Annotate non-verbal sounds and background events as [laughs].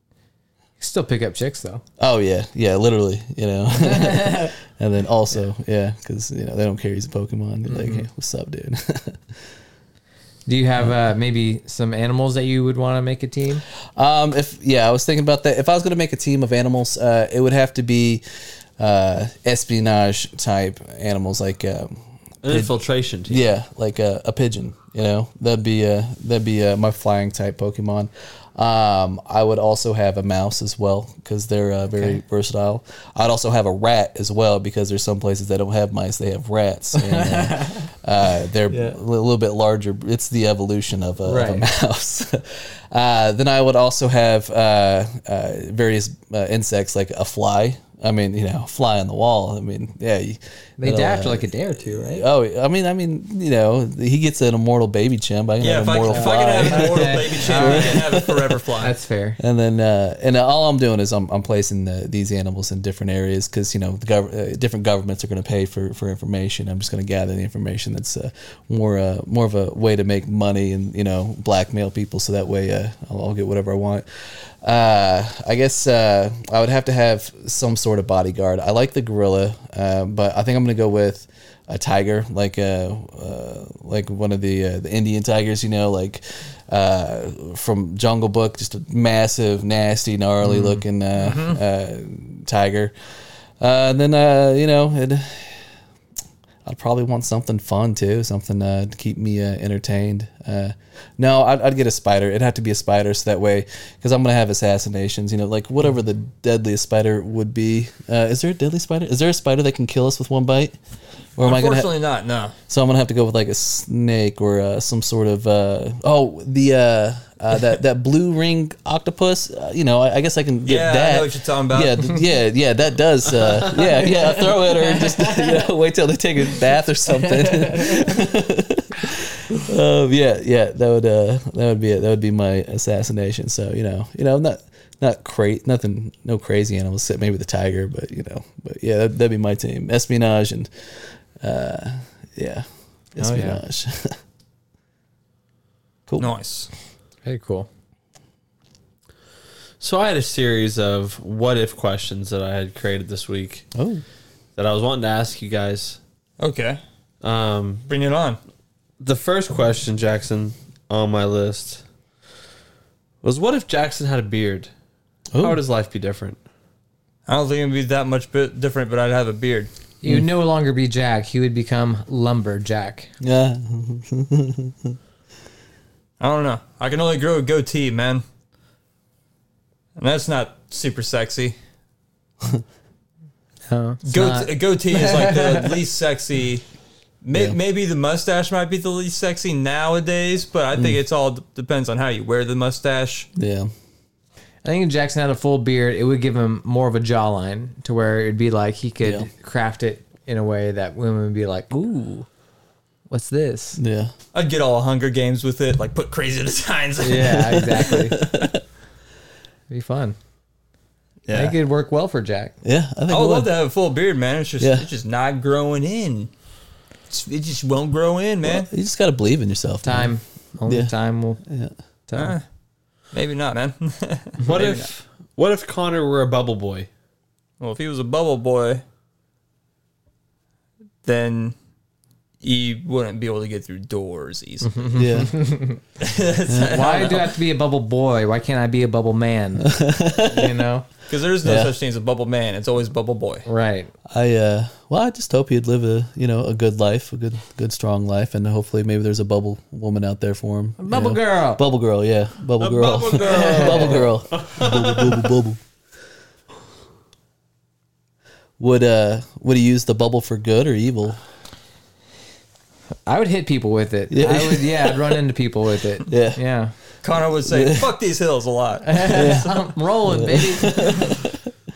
Still pick up chicks though. Oh yeah, yeah, literally, [laughs] you know, [laughs] and then also, yeah, because you know they don't care he's a Pokemon. They're Mm-hmm. like, hey, what's up, dude? [laughs] Do you have uh, maybe some animals that you would want to make a team? Um, if yeah, I was thinking about that. If I was going to make a team of animals, uh, it would have to be uh, espionage type animals, like um, An infiltration team. yeah, like a, a pigeon. You know, that'd be uh, that'd be uh, my flying type Pokemon. Um, I would also have a mouse as well because they're uh, very versatile. I'd also have a rat as well because there's some places that don't have mice; they have rats. And, uh, [laughs] uh, they're a little bit larger. It's the evolution of a, of a Right. mouse. [laughs] uh, then I would also have uh, uh, various uh, insects like a fly. I mean, you know, fly on the wall. I mean, yeah, you- They that'll, die after uh, like a day or two, right? Oh, I mean, I mean, you know, he gets an immortal baby chimp. I can Yeah, have if I, immortal if I fly. can have an immortal Okay. baby champ, I can have it forever fly. That's fair. and then, uh, and all I'm doing is I'm, I'm placing the, these animals in different areas because you know the gov- uh, different governments are going to pay for, for information. I'm just going to gather the information that's uh, more uh, more of a way to make money and you know blackmail people so that way uh, I'll, I'll get whatever I want. Uh, I guess uh, I would have to have some sort of bodyguard. I like the gorilla, uh, but I think I'm going to go with a tiger, like uh, uh, like one of the uh, the Indian tigers, you know, like uh, from Jungle Book, just a massive, nasty, gnarly looking uh, uh, tiger. Uh, and then uh, you know, it, I'd probably want something fun too, something uh, to keep me uh, entertained. Uh, no, I'd, I'd get a spider. It'd have to be a spider, so that way, because I'm gonna have assassinations. You know, like whatever the deadliest spider would be. Uh, is there a deadly spider? Is there a spider that can kill us with one bite? Or am I gonna? ha- Unfortunately, not. No. So I'm gonna have to go with like a snake or uh, some sort of uh, oh the uh, uh, that that blue ring octopus. Uh, you know, I, I guess I can get Yeah, I that. know what you're talking about. Yeah, th- yeah, yeah. That does. [laughs] Uh, yeah, yeah. Throw it or just you know, wait till they take a bath or something. [laughs] um, yeah, yeah. That would uh, that would be it. That would be my assassination. So you know, you know, not not cra nothing, no crazy animals except maybe the tiger. But you know, but yeah, that'd, that'd be my team. Espionage and uh, yeah, Oh, yeah. espionage. [laughs] cool. Nice. Very cool. So I had a series of what if questions that I had created this week Oh, that I was wanting to ask you guys. Okay. Um, Bring it on. the first question, Jackson, on my list was what if Jackson had a beard? How Ooh. would his life be [laughs] different? I don't think it'd be that much bit different, but I'd have a beard. You would no longer be Jack. He would become Lumberjack. yeah. I don't know. I can only grow a goatee, man. And that's not super sexy. Huh? Goat- a goatee is like the least sexy. May- Maybe the mustache might be the least sexy nowadays, but I think it's all d- depends on how you wear the mustache. Yeah. I think if Jackson had a full beard, it would give him more of a jawline to where it'd be like he could Yeah. craft it in a way that women would be like, ooh, what's [laughs] this? Yeah. I'd get all Hunger Games with it, like put crazy designs. in it. Yeah, exactly. be fun. I think it'd work well for Jack. Yeah. I think Oh, I would it love would. to have a full beard, man. It's just Yeah. it's just not growing in. It's, it just won't grow in, man. You just gotta believe in yourself. man. Time. Only Yeah. time will Yeah. tell. Uh, maybe not, man. [laughs] What if what if Connor were a bubble boy? well, if he was a bubble boy, then you wouldn't be able to get through doors easily. Yeah. Ah. [laughs] Why do I have to be a bubble boy? Why can't I be a bubble man? you know, Because there's no Yeah. such thing as a bubble man. It's always bubble boy. right? I uh well I just hope he'd live a you know a good life a good good strong life and hopefully maybe there's a bubble woman out there for him you bubble know. girl. bubble girl yeah bubble girl [laughs] Bubble girl. bubble girl bubble bubble bubble would uh would he use the bubble for good or evil I would hit people with it. Yeah. I would, yeah, I'd run into people with it. [laughs] Yeah. yeah. Connor would [laughs] say, "Fuck these hills" a lot. I'm rolling, baby.